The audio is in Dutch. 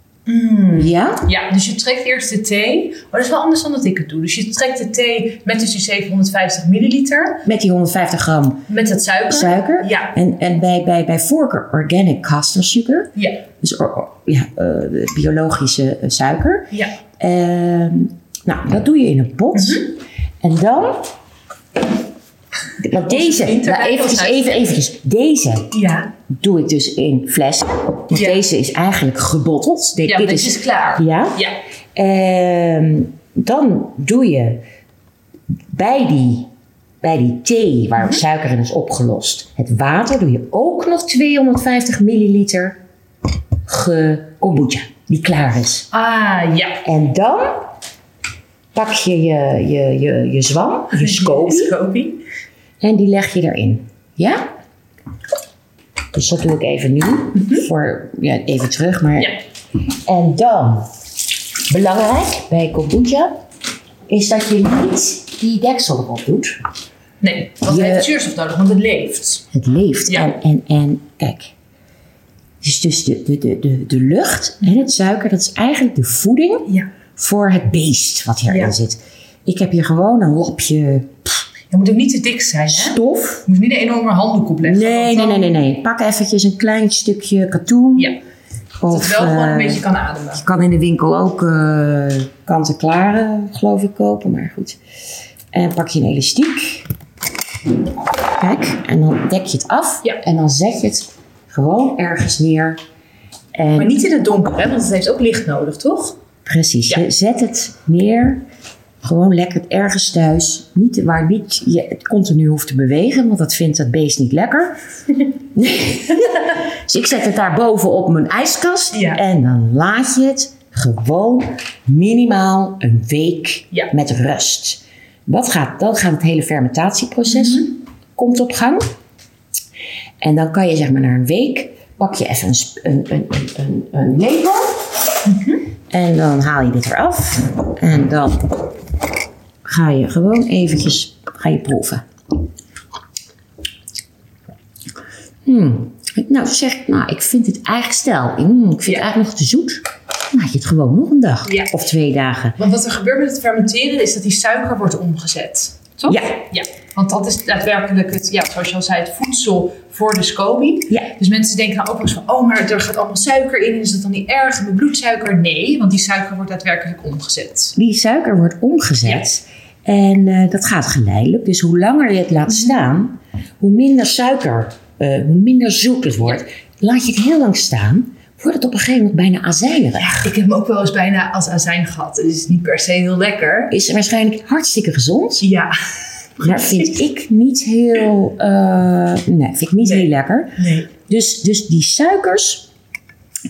Ja? Ja, dus je trekt eerst de thee. Maar dat is wel anders dan dat ik het doe. Dus je trekt de thee met dus die 750 milliliter. Met die 150 gram Met het suiker. suiker. Ja. En, en bij, bij, bij voorkeur organic castor sugar. Ja. Dus or- ja, eh, biologische eh, suiker. Ja. Ehm, nou, dat doe je in een pot. En dan... Want deze, nou, eventjes, even, eventjes. Deze Ja. Doe ik dus in flessen. Want Ja. deze is eigenlijk gebotteld. Dit, Ja, dit is klaar. Ja. Ja. Ehm, dan doe je bij die bij die thee waar ook suiker in is opgelost, het water, doe je ook nog 250 milliliter ge kombucha die klaar is. Ah, ja. En dan pak je je, je, je, je zwam, je Scopy. en die leg je erin. Ja? Dus dat doe ik even nu. Voor, ja, even terug, maar... Ja. En dan, belangrijk bij kombucha, is dat je niet die deksel erop doet. Nee, want het heeft zuurstof nodig, want het leeft. Het leeft. Ja. En, en, en kijk, dus, dus de, de, de, de, de lucht en het suiker, dat is eigenlijk de voeding Ja. voor het beest wat hierin Ja. zit. Ik heb hier gewoon een lapje Je moet ook niet te dik zijn, hè? stof. Je moet niet een enorme handdoek opleggen. Nee, nee, nee, nee, nee. Pak eventjes een klein stukje katoen. Ja, dat Of, het wel gewoon eh, een beetje kan ademen. Je kan in de winkel ook eh kant-en-klare, geloof ik, kopen. Maar goed. En pak je een elastiek. Kijk, en dan dek je het af. Ja. En dan zet je het gewoon ergens neer. En Maar niet in het donker, hè? Want het heeft ook licht nodig, toch? precies, Ja. je zet het neer. Gewoon lekker ergens thuis. Niet, waar niet je het continu hoeft te bewegen, want dat vindt het beest niet lekker. dus ik zet het daar boven op mijn ijskast. Ja. En dan laat je het gewoon minimaal een week Ja. met rust. Wat gaat, dan gaat het hele fermentatieproces Mhm. komt op gang. En dan kan je zeg maar na een week pak je even een, sp- een, een, een, een, een lepel. Mhm. En dan haal je dit eraf. En dan ga je gewoon eventjes ga je proeven. Hmm. Nou, zeg ik, nou, ik vind het eigenlijk stel. Hmm, ik vind Ja. het eigenlijk nog te zoet. Dan laat je het gewoon nog een dag Ja. of twee dagen. Want wat er gebeurt met het fermenteren is dat die suiker wordt omgezet. Toch? Ja. ja. Want dat is daadwerkelijk het, ja, zoals je al zei, het voedsel voor de SCOBY. Ja. Dus mensen denken nou ook eens van, oh, maar er gaat allemaal suiker in. Is dat dan niet erg? Mijn bloedsuiker? Nee, want die suiker wordt daadwerkelijk omgezet. Die suiker wordt omgezet. En eh, dat gaat geleidelijk. Dus hoe langer je het laat staan, hoe minder suiker, eh, hoe minder zoet het wordt. Laat je het heel lang staan, wordt het op een gegeven moment bijna azijnerig. Ik heb hem ook wel eens bijna als azijn gehad. Het is niet per se heel lekker. Is waarschijnlijk hartstikke gezond. Ja. Maar vind ik niet heel, eh, nee, vind ik niet Nee. heel lekker. Nee. Dus, dus die suikers,